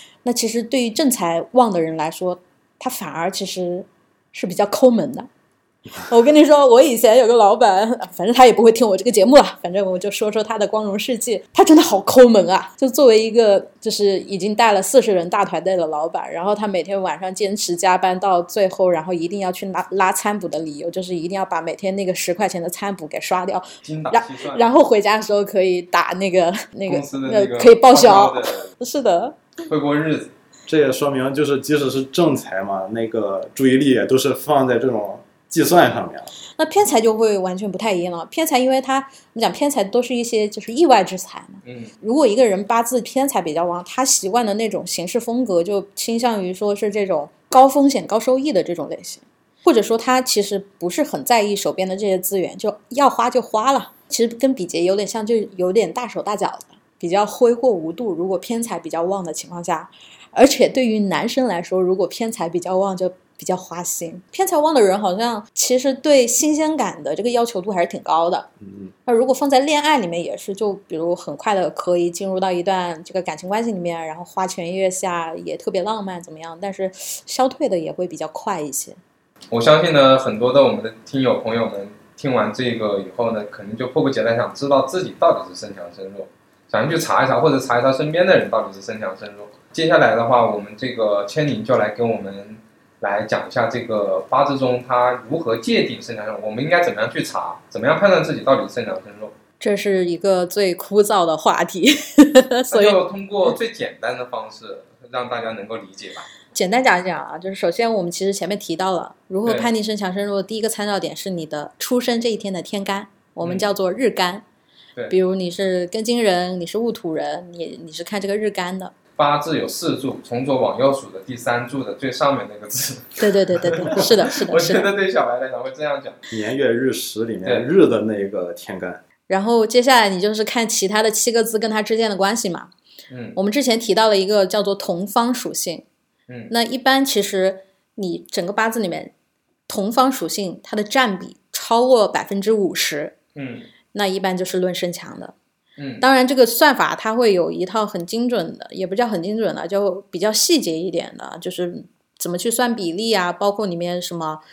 那其实对于正财旺的人来说，他反而其实是比较抠门的。我跟你说，我以前有个老板，反正他也不会听我这个节目了。反正我就说说他的光荣事迹。他真的好抠门啊！就作为一个就是已经带了四十人大团队的老板，然后他每天晚上坚持加班到最后，然后一定要去拉拉餐补的理由，就是一定要把每天那个十块钱的餐补给刷掉。然然后回家的时候可以打那个那个那可以报销。是的，会过日子。这也说明，就是即使是正财嘛，那个注意力也都是放在这种。计算上面了，那偏财就会完全不太一样了。偏财，因为他我们讲偏财都是一些就是意外之财嘛。嗯，如果一个人八字偏财比较旺，他习惯的那种行事风格就倾向于说是这种高风险高收益的这种类型，或者说他其实不是很在意手边的这些资源，就要花就花了。其实跟比劫有点像，就有点大手大脚的，比较挥霍无度。如果偏财比较旺的情况下，而且对于男生来说，如果偏财比较旺就。比较花心，偏财旺的人好像其实对新鲜感的这个要求度还是挺高的。嗯，那如果放在恋爱里面也是，就比如很快的可以进入到一段这个感情关系里面，然后花前月下也特别浪漫怎么样？但是消退的也会比较快一些。我相信呢，很多的我们的听友朋友们听完这个以后呢，肯定就迫不及待想知道自己到底是身强身弱，想去查一查或者查一查身边的人到底是身强身弱。接下来的话，我们这个千宁就来跟我们。来讲一下这个八字中它如何界定身强身弱，我们应该怎么样去查，怎么样判断自己到底身强身弱？这是一个最枯燥的话题，所以通过最简单的方式让大家能够理解吧。简单讲一讲啊，就是首先我们其实前面提到了如何判定身强身弱，第一个参照点是你的出生这一天的天干，我们叫做日干。对，比如你是庚金人，你是戊土人，你你是看这个日干的。八字有四柱，从左往右数的第三柱的最上面那个字。对对对对对，是的，是的。我觉得对小白来讲会这样讲：年月日时里面日的那个天干。然后接下来你就是看其他的七个字跟它之间的关系嘛。嗯。我们之前提到了一个叫做同方属性。嗯。那一般其实你整个八字里面同方属性它的占比超过百分之五十。嗯。那一般就是论身强的。嗯，当然，这个算法它会有一套很精准的，也不叫很精准的，就比较细节一点的，就是怎么去算比例啊，包括里面什么